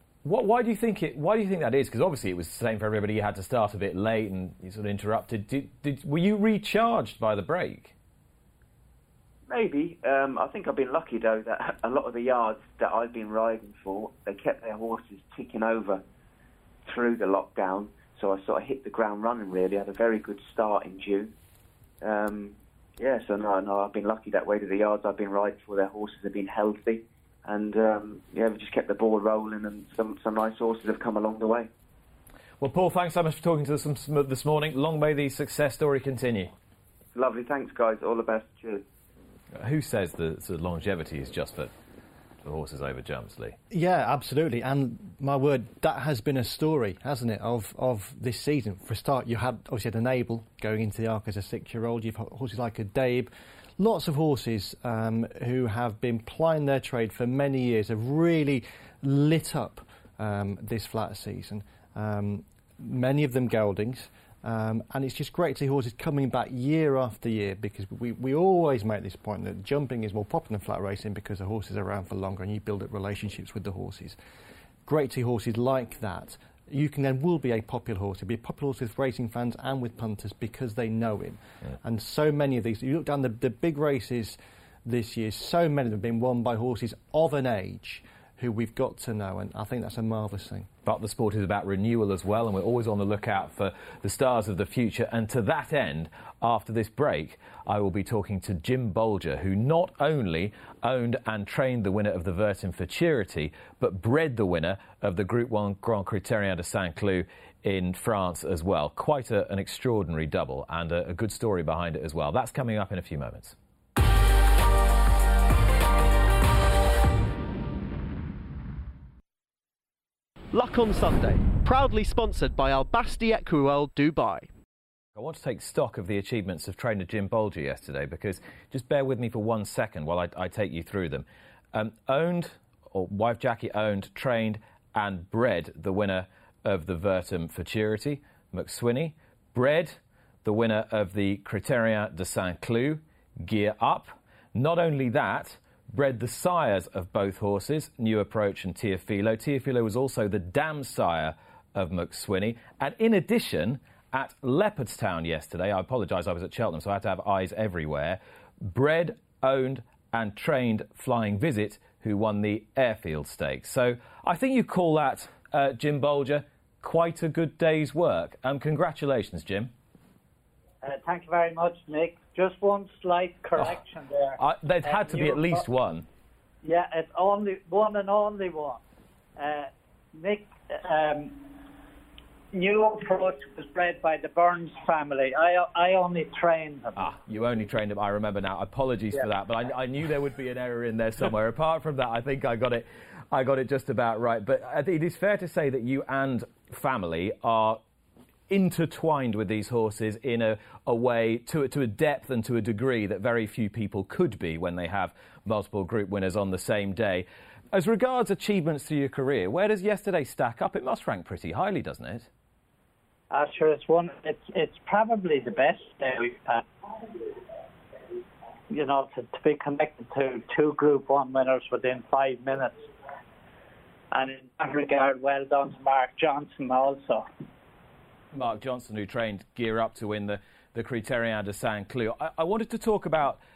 What, why do you think it? Why do you think that is? Because obviously it was the same for everybody. You had to start a bit late and you sort of interrupted. Did, did were you recharged by the break? Maybe. Um, I think I've been lucky though that a lot of the yards that I've been riding for, they kept their horses ticking over through the lockdown. So I sort of hit the ground running. Really, I had a very good start in June. Um, yeah, so no, no, I've been lucky that way. To the yards I've been riding for, their horses have been healthy, and um, yeah, we just kept the ball rolling, and some some nice horses have come along the way. Well, Paul, thanks so much for talking to us this morning. Long may the success story continue. Lovely, thanks, guys. All the best. Cheers. Who says the sort of longevity is just for the horses over jumps, Lee? Yeah, absolutely. And my word, that has been a story, hasn't it, of, of this season. For a start, you had obviously had Enable going into the Arc as a six-year-old. You've had horses like Addeybb. Lots of horses um, who have been plying their trade for many years have really lit up um, this flat season. Um, many of them geldings. Um, and it's just great to see horses coming back year after year because we, we always make this point that jumping is more popular than flat racing because the horses are around for longer and you build up relationships with the horses. Great to see horses like that. You can then will be a popular horse. You'll be a popular horse with racing fans and with punters because they know him. Yeah. And so many of these, you look down the, the big races this year, so many of them have been won by horses of an age who we've got to know, and I think that's a marvellous thing. But the sport is about renewal as well, and we're always on the lookout for the stars of the future. And to that end, after this break, I will be talking to Jim Bolger, who not only owned and trained the winner of the Vertem Futurity, but bred the winner of the Group 1 Grand Critérium de Saint-Cloud in France as well. Quite a, an extraordinary double, and a, a good story behind it as well. That's coming up in a few moments. Luck on Sunday, proudly sponsored by Al Basti Equiworld Dubai. I want to take stock of the achievements of trainer Jim Bolger yesterday because just bear with me for one second while I, I take you through them. Um, owned, or wife Jackie owned, trained, and bred the winner of the Vertem Futurity, Mac Swiney. Bred the winner of the Critérium de Saint Cloud, Gear Up. Not only that, bred the sires of both horses, New Approach and Teofilo. Teofilo was also the dam sire of Mac Swiney. And in addition, at Leopardstown yesterday, I apologise, I was at Cheltenham, so I had to have eyes everywhere, bred, owned, and trained Flying Visit, who won the Eyrefield Stakes. So I think you call that, uh, Jim Bolger, quite a good day's work. Um, congratulations, Jim. Uh, thank you very much, Nick. Just one slight correction oh, there. Uh, there'd uh, had to be at least one. Yeah, it's only one and only one. Uh, Nick, um, New Approach was bred by the Burns family. I I only trained them. Ah, you only trained them. I remember now. Apologies yeah. for that, but I, I knew there would be an error in there somewhere. Apart from that, I think I got it. I got it just about right. But it is fair to say that you and family are intertwined with these horses in a, a way to, to a depth and to a degree that very few people could be when they have multiple group winners on the same day. As regards achievements through your career, where does yesterday stack up? It must rank pretty highly, doesn't it? Uh, sure, it's one. It's it's probably the best day we've had. You know, to, to be connected to two Group One winners within five minutes, and in that regard, well done to Mark Johnston also. Mark Johnston, who trained Gear Up to win the, the Critérium de Saint Cloud. I, I wanted to talk about